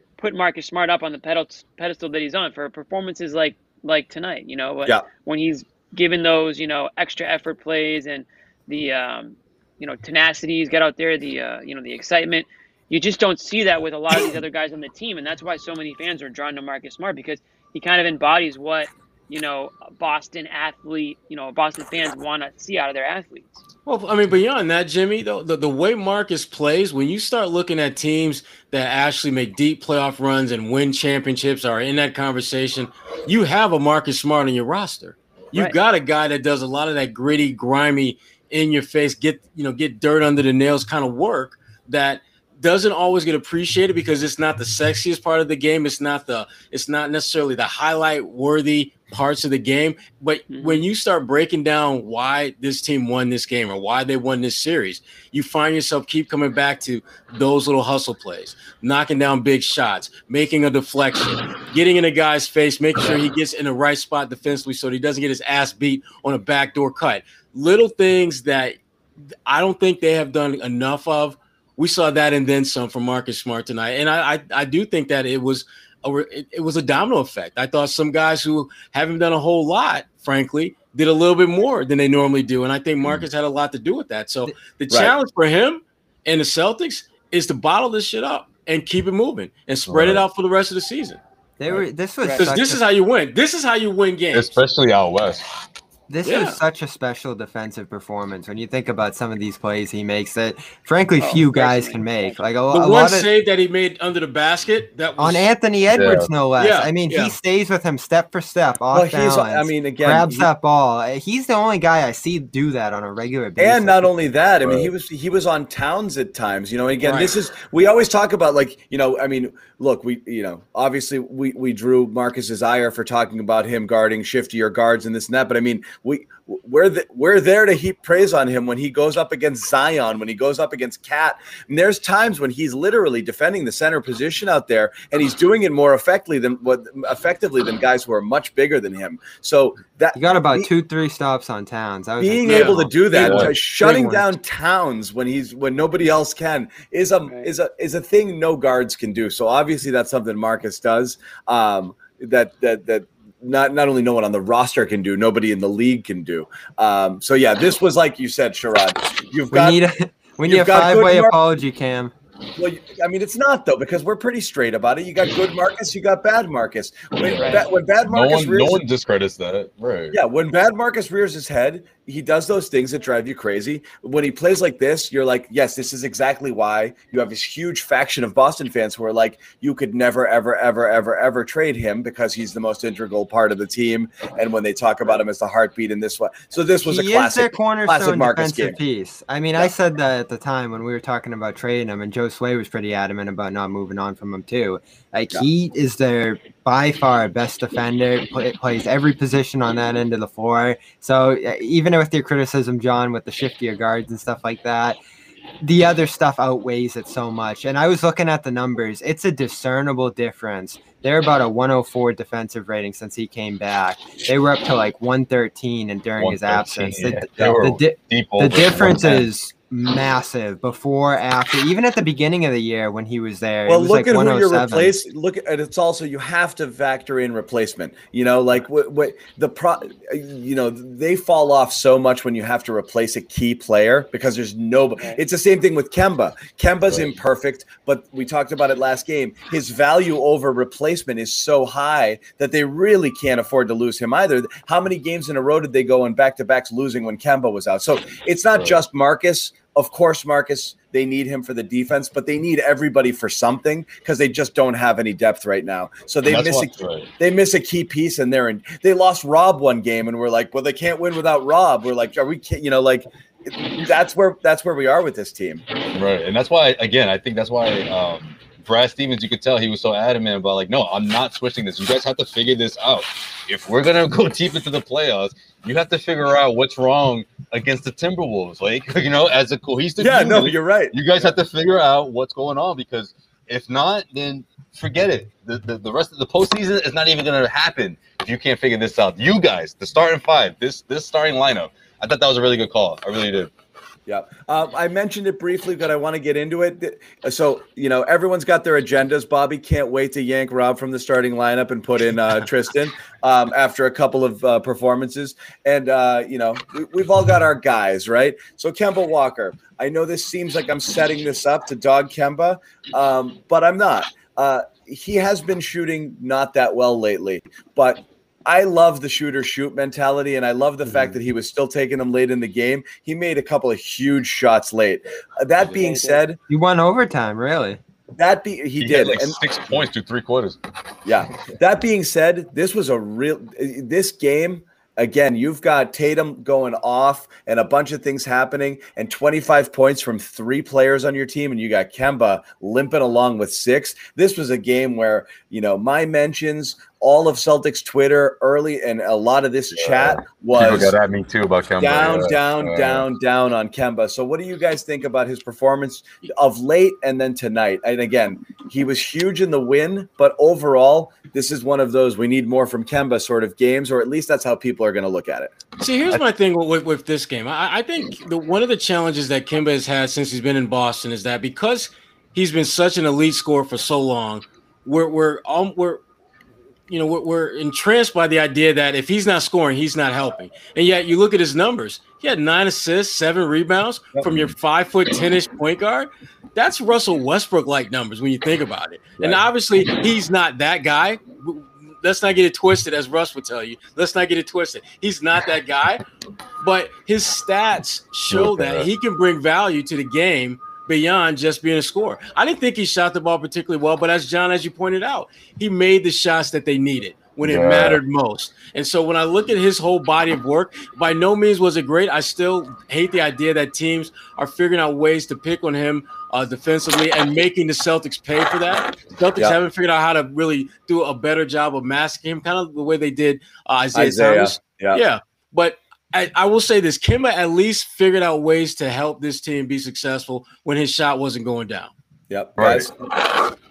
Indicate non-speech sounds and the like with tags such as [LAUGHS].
put Marcus Smart up on the pedestal that he's on for performances like like tonight. You know, yeah. when he's given those you know extra effort plays and the um, you know tenacity he's got out there, the uh, you know the excitement. You just don't see that with a lot of these other guys on the team, and that's why so many fans are drawn to Marcus Smart because he kind of embodies what you know Boston athlete, you know Boston fans want to see out of their athletes. Well, I mean, beyond that, Jimmy, though, the, the way Marcus plays, when you start looking at teams that actually make deep playoff runs and win championships are in that conversation, you have a Marcus Smart on your roster. You've right. got a guy that does a lot of that gritty, grimy, in your face, get you know, get dirt under the nails kind of work that doesn't always get appreciated because it's not the sexiest part of the game. It's not the it's not necessarily the highlight worthy parts of the game. But mm-hmm. when you start breaking down why this team won this game or why they won this series, you find yourself keep coming back to those little hustle plays, knocking down big shots, making a deflection, getting in a guy's face, making sure he gets in the right spot defensively so he doesn't get his ass beat on a backdoor cut. Little things that I don't think they have done enough of. We saw that and then some from Marcus Smart tonight, and I I, I do think that it was a, it, it was a domino effect. I thought some guys who haven't done a whole lot, frankly, did a little bit more than they normally do. And I think hmm. Marcus had a lot to do with that. So the right. challenge for him and the Celtics is to bottle this shit up and keep it moving and spread right. it out for the rest of the season. They were this was because this a, is how you win. This is how you win games, especially out west. This Yeah. was such a special defensive performance when you think about some of these plays he makes that, frankly, Oh, few guys can make. Like a, The a one lot of save that he made under the basket that was on Anthony Edwards, no less. Yeah, I mean, yeah. he stays with him step for step, off Well, he's. balance. I mean, again, grabs he- that ball. Eh, he's the only guy I see do that on a regular basis. and not only that, I mean, he was he was on Towns at times. You know, and again, Right. this is we always talk about like you know, I mean, look, we you know, obviously we we drew Marcus's ire for talking about him guarding shiftier guards and this and that, but I mean, we we're the, we're there to heap praise on him when he goes up against Zion, when he goes up against KAT. And there's times when he's literally defending the center position out there, and he's doing it more effectively than what effectively than guys who are much bigger than him. So that You got about Be- two, three stops on Towns. That was being Yeah. able to do that, Big uh, shutting down towns when he's when nobody else can, is a Right. is a is a thing no guards can do. So obviously that's something Marcus does. Um, that that that not not only no one on the roster can do, nobody in the league can do. Um, so yeah, this was like you said, Sherrod. You've we got need a [LAUGHS] we need a five way mar- apology, Cam. well, I mean, it's not though because we're pretty straight about it. You got good Marcus, you got bad Marcus. When, Right. ba- when bad No Marcus one, rears no one discredits that. Right. Yeah, when bad Marcus rears his head, he does those things that drive you crazy. When he plays like this, you're like, yes, this is exactly why you have this huge faction of Boston fans who are like, you could never, ever, ever, ever, ever trade him because he's the most integral part of the team. And when they talk about him as the heartbeat in this one, so this was he a is their classic. cornerstone Marcus defensive piece. I mean, Yeah. I said that at the time when we were talking about trading him, and Joe Sway was pretty adamant about not moving on from him too. Like Yeah. he is their by far best defender. Play, plays every position on that end of the floor. So even with your criticism, John, with the shiftier guards and stuff like that. The other stuff outweighs it so much. And I was looking at the numbers. It's a discernible difference. They're about a 104 defensive rating since he came back. They were up to like 113 and during his absence. The, yeah. Were the, di- the difference 110. is massive before after even at the beginning of the year when he was there Well, it was look like at who you're oh replacing. Look at it's also you have to factor in replacement. You know, like what what the pro. You know, they fall off so much when you have to replace a key player because there's no. It's the same thing with Kemba. Kemba's Right. imperfect, but we talked about it last game. His value over replacement is so high that they really can't afford to lose him either. How many games in a row did they go in back to backs losing when Kemba was out? So it's not Right. just Marcus. Of course, Marcus, they need him for the defense, but they need everybody for something because they just don't have any depth right now. So they miss a right. they miss a key piece, and they're in. They lost Rob one game, and we're like, well, they can't win without Rob. We're like, are we? You know, like that's where that's where we are with this team. Right, and that's why again, I think that's why um, Brad Stevens, you could tell he was so adamant about like, no, I'm not switching this. You guys have to figure this out. If we're gonna go [LAUGHS] deep into the playoffs, you have to figure out what's wrong against the Timberwolves. Like, [LAUGHS] you know, as a cohesive Yeah, no, you're right. you guys have to figure out what's going on because if not, then forget it. The, the, the rest of the postseason is not even going to happen if you can't figure this out. You guys, the starting five, this this starting lineup, I thought that was a really good call. I really did. Yeah, um, I mentioned it briefly, but I want to get into it. So, you know, everyone's got their agendas. Bobby can't wait to yank Rob from the starting lineup and put in uh, [LAUGHS] Tristan um, after a couple of uh, performances. And, uh, you know, we, we've all got our guys, right? So, Kemba Walker, I know this seems like I'm setting this up to dog Kemba, um, but I'm not. Uh, he has been shooting not that well lately, but I love the shooter shoot mentality, and I love the fact that he was still taking them late in the game. He made a couple of huge shots late. Uh, that being said, he won overtime really that be he, He, did, had like and six points through three quarters. yeah. That being said, this was a real this game. Again, you've got Tatum going off and a bunch of things happening, and 25 points from three players on your team, and you got Kemba limping along with six. This was a game where, you know, my mentions, all of Celtics Twitter early, and a lot of this chat People was got at me too about Kemba. down, yeah. down, Uh, down, down on Kemba. So, what do you guys think about his performance of late and then tonight? And again, he was huge in the win, but overall, this is one of those we need more from Kemba sort of games, or at least that's how people are going to look at it. See, here's my thing with, with, with this game. I, I think the, one of the challenges that Kemba has had since he's been in Boston is that because he's been such an elite scorer for so long, we're we're um, we're you know we're, we're entranced by the idea that if he's not scoring, he's not helping. And yet, you look at his numbers. He had nine assists, seven rebounds from your five foot ten ish point guard. That's Russell Westbrook like numbers when you think about it. And obviously, he's not that guy. let's not get it twisted, as Russ would tell you. Let's not get it twisted. He's not that guy, but his stats show that he can bring value to the game beyond just being a scorer. I didn't think he shot the ball particularly well, but as John, as you pointed out, he made the shots that they needed when it Yeah. mattered most. And so when I look at his whole body of work, by no means was it great. I still hate the idea that teams are figuring out ways to pick on him uh, defensively and making the Celtics pay for that. Celtics Yeah. haven't figured out how to really do a better job of masking him, kind of the way they did uh, Isaiah, Isaiah, Thomas. yeah. yeah. But I, I will say this: Kemba at least figured out ways to help this team be successful when his shot wasn't going down. Yep. Right.